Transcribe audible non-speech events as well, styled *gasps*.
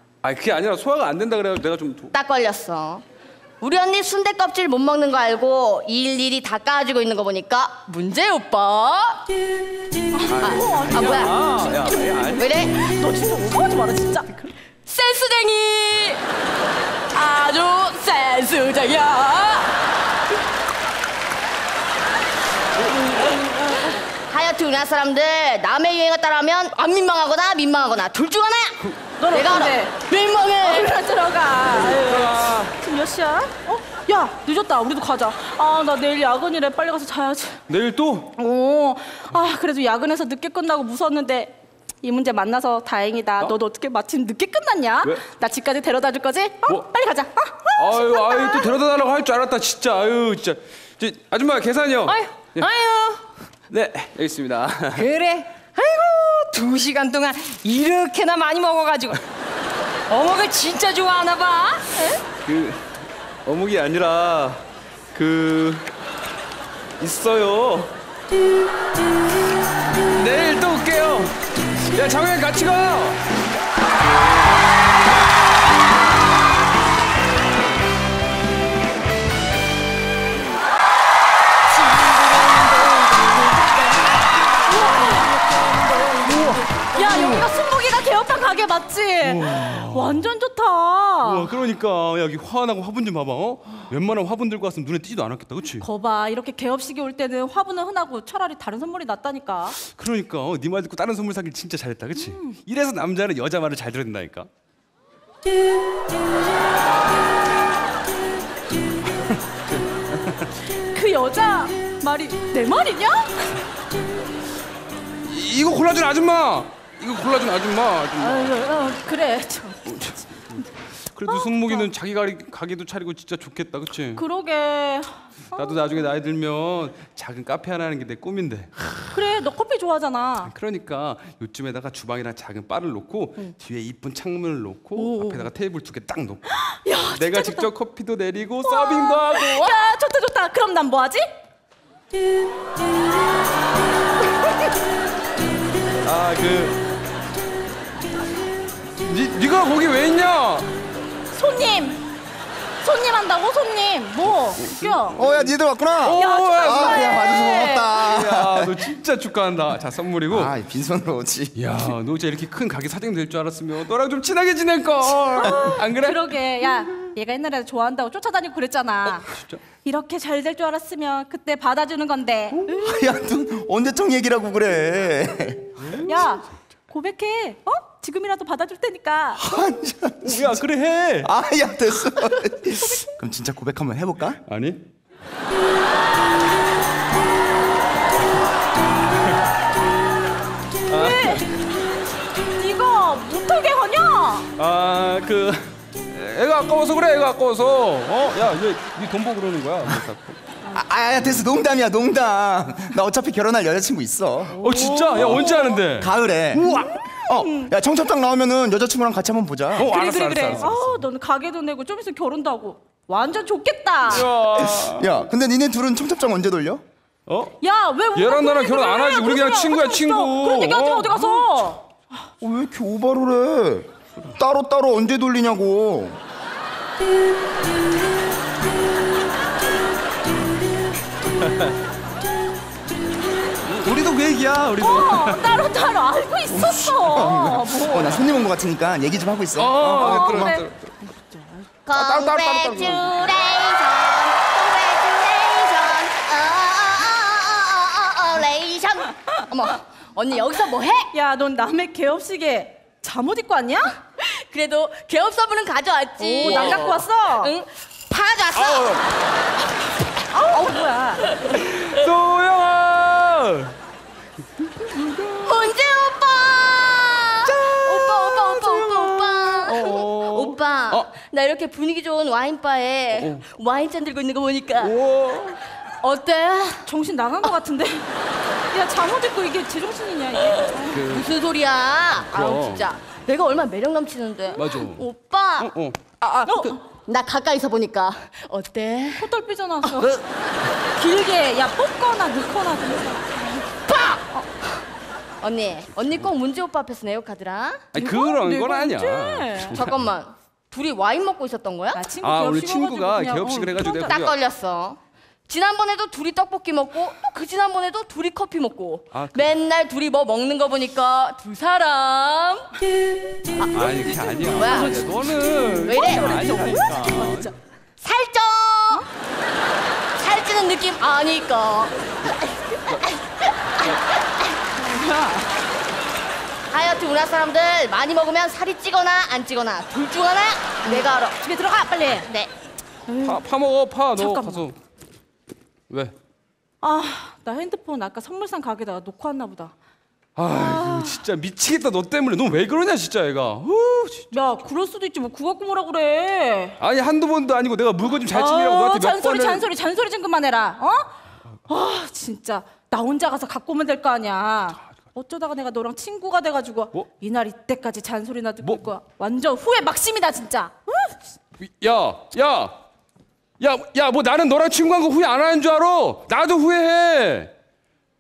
아니 그게 아니라 소화가 안 된다 그래 내가 좀 도... 딱 걸렸어. 우리 언니 순대 껍질 못 먹는 거 알고 일일이 닦아주고 있는 거 보니까 문제 오빠. 아, 아 뭐야? 아, 야, 야, 아니. 왜래? 너 진짜 오버하지 마라 진짜. 센스쟁이. 아주 센스쟁이야. 하여튼 우리나라 사람들 남의 유행에 따라하면 안 민망하거나 민망하거나 둘 중 하나야. 넌 내가 알아. 어떤데? 민망해. 얼른 들어가. 아유. 지금 몇 시야? 어? 야, 늦었다. 우리도 가자. 아, 나 내일 야근이래. 빨리 가서 자야지. 내일 또? 어. 아, 그래도 야근해서 늦게 끝나고 무서웠는데 이 문제 만나서 다행이다. 너도 어떻게 마침 늦게 끝났냐? 왜? 나 집까지 데려다 줄 거지? 어? 뭐? 빨리 가자. 어? 어, 아유, 신난다. 아유 또 데려다 달라고 할 줄 알았다 진짜. 아유 진짜. 저, 아줌마 계산이요. 아유, 예. 아유. 네, 여기 있습니다. *laughs* 그래. 아이고, 두 시간 동안 이렇게나 많이 먹어가지고. 어묵을 진짜 좋아하나 봐. 에? 그 어묵이 아니라 그 있어요. 내일 또 올게요. 야 장현 같이 가. 개업한 가게 게 맞지? 완전 좋다. 와 그러니까 야, 여기 화나고 화분 좀 봐봐. 어? 웬만한 화분 들고 왔으면 눈에 띄지도 않았겠다, 그렇지? 거봐 이렇게 개업식이 올 때는 화분은 흔하고 차라리 다른 선물이 낫다니까. 그러니까 어, 네말 듣고 다른 선물 사길 진짜 잘했다, 그렇지? 이래서 남자는 여자 말을 잘 들어야 된다니까. *laughs* 그 여자 말이 내 말이냐? 이- 이거 골라준 아줌마. 이거 골라준 아줌마. 아줌마. 아유, 어, 그래. 참, 그래도 승목이는 자기 가리, 가게도 차리고 진짜 좋겠다, 그렇지? 그러게. 나도 나중에 나이 들면 작은 카페 하나 하는 게 내 꿈인데. 그래 너 커피 좋아하잖아. 그러니까 요쯤에다가 주방이랑 작은 바를 놓고 뒤에 이쁜 창문을 놓고 앞에다가 테이블 두 개 딱 놓고 *gasps* 내가 직접 커피도 내리고 서빙도 하고 와. 야 좋다 좋다. 그럼 난 뭐 하지? 아 그 니 네가 거기 왜 있냐? 손님. 손님 한다고 손님. 뭐? 웃겨. 어, 야, 니들 왔구나. 오, 야, 야, 아, 야, 와줘서 고맙다. 야, 너 진짜 축하한다. 자, 선물이고. 아, 빈손으로 오지. 야, 너 진짜 이렇게 큰 가게 사장 될 줄 알았으면 너랑 좀 친하게 지낼 걸. 안 그래? 그러게. 야 얘가 옛날에 좋아한다고 쫓아다니고 그랬잖아. 진짜? 이렇게 잘 될 줄 알았으면 그때 받아주는 건데. 야, 너 언제적 얘기라고 그래? 야 고백해. 어? 지금이라도 받아줄 테니까. 오, 야, 그래 해. 아, 야, 됐어. 그럼 진짜 고백 한번 해볼까? 아니? 네가 못하게 하냐? 아, 그 애가 아까워서 그래. 애가 아까워서. 어? 야, 얘네돈 보고 그러는 거야. 뭐 자꾸. 아, 아, 야, 됐어. 농담이야, 농담. 나 어차피 결혼할 여자친구 있어. 어, 진짜? 야, 언제 하는데? 가을에. 우와. 어, 야, 청첩장 나오면은 여자친구랑 같이 한번 보자. 어, 그래 알았어, 그래 알았어, 그래. 알았어. 아, 너는 가게도 내고 좀 있으면 결혼도 하고. 완전 좋겠다. 야. 야, 근데 니네 둘은 청첩장 언제 돌려? 어? 야, 왜 오늘 얘랑 나랑 결혼 안 하지. 해? 우리 그냥 친구야, 마, 친구. 그런 얘기 하지 마, 어? 어디 가서? 어, 왜 이렇게 오바를 해? 따로 따로 언제 돌리냐고. 그 얘기야. 우리도. 어, 따로 따로 알고 있었어. 뭐. 어, 나 손님 온것 같으니까 얘기 좀 하고 있어. 어, 그래. 그래. 따로, 따로, 따로, 따로. 어머, 언니 여기서 뭐 해? 야, 넌 남의 개업식에 잠옷 입고 왔냐? 그래도 개업 서브는 가져왔지. 오, 난 갖고 왔어. 응, 다 가져왔어. 아우, 뭐야. 소영아. 나 이렇게 분위기 좋은 와인바에 와인잔 들고 있는 거 보니까 오. 어때? 정신 나간 것 같은데. *laughs* 야, 잠옷 입고 이게 제정신이냐, 이게. 무슨 소리야? 아우 그럼. 진짜. 내가 얼마나 매력 넘치는데. 맞아. 오빠, 어, 어. 어, 나 가까이서 보니까 어때? 콧돌 삐져나왔어. 길게, 야, 뽑거나 넣거나 좀 해서. 언니, 언니 꼭 문제 오빠 앞에서 내 욕하더라. 아니 그런 내가 건 아니야. 잠깐만, 둘이 와인 먹고 있었던 거야? 나 친구 아, 우리 친구가 그냥, 개업식을 어, 해가지고 그런 내가 딱 걸렸어. 지난번에도 둘이 떡볶이 먹고 또 그 지난번에도 둘이 커피 먹고 아, 그- 맨날 둘이 뭐 먹는 거 보니까 두 사람 아니 그게 아니야. 뭐야? 너는 왜 이래? 아니라니까. 살쪄 살찌는 느낌 아니까 하여튼 우리나라 사람들 많이 먹으면 살이 찌거나 안 찌거나 둘 중 하나 내가 알아 집에 들어가, 빨리. 네 파, 파 먹어 파 너 잠깐만. 가서. 왜? 아, 나 핸드폰 아까 선물상 가게다가 놓고 왔나 보다. 아, 이거 진짜 미치겠다 너 때문에 너 왜 그러냐 진짜 얘가. 후, 진짜. 야, 그럴 수도 있지. 뭐 그거 갖고 뭐라 그래. 아니 한두 번도 아니고 내가 물건 좀 잘 챙기라고 어, 너한테 몇 잔소리 번을. 잔소리 잔소리 좀 그만해라. 어? 아 진짜 나 혼자 가서 갖고 오면 될 거 아니야. 어쩌다가 내가 너랑 친구가 돼가지고 뭐? 이날 이때까지 잔소리나 듣고 뭐? 있고 완전 후회 막심이다 진짜. 으, 야, 야, 야, 야, 뭐 나는 너랑 친구한 거 후회 안 하는 줄 알아? 나도 후회해.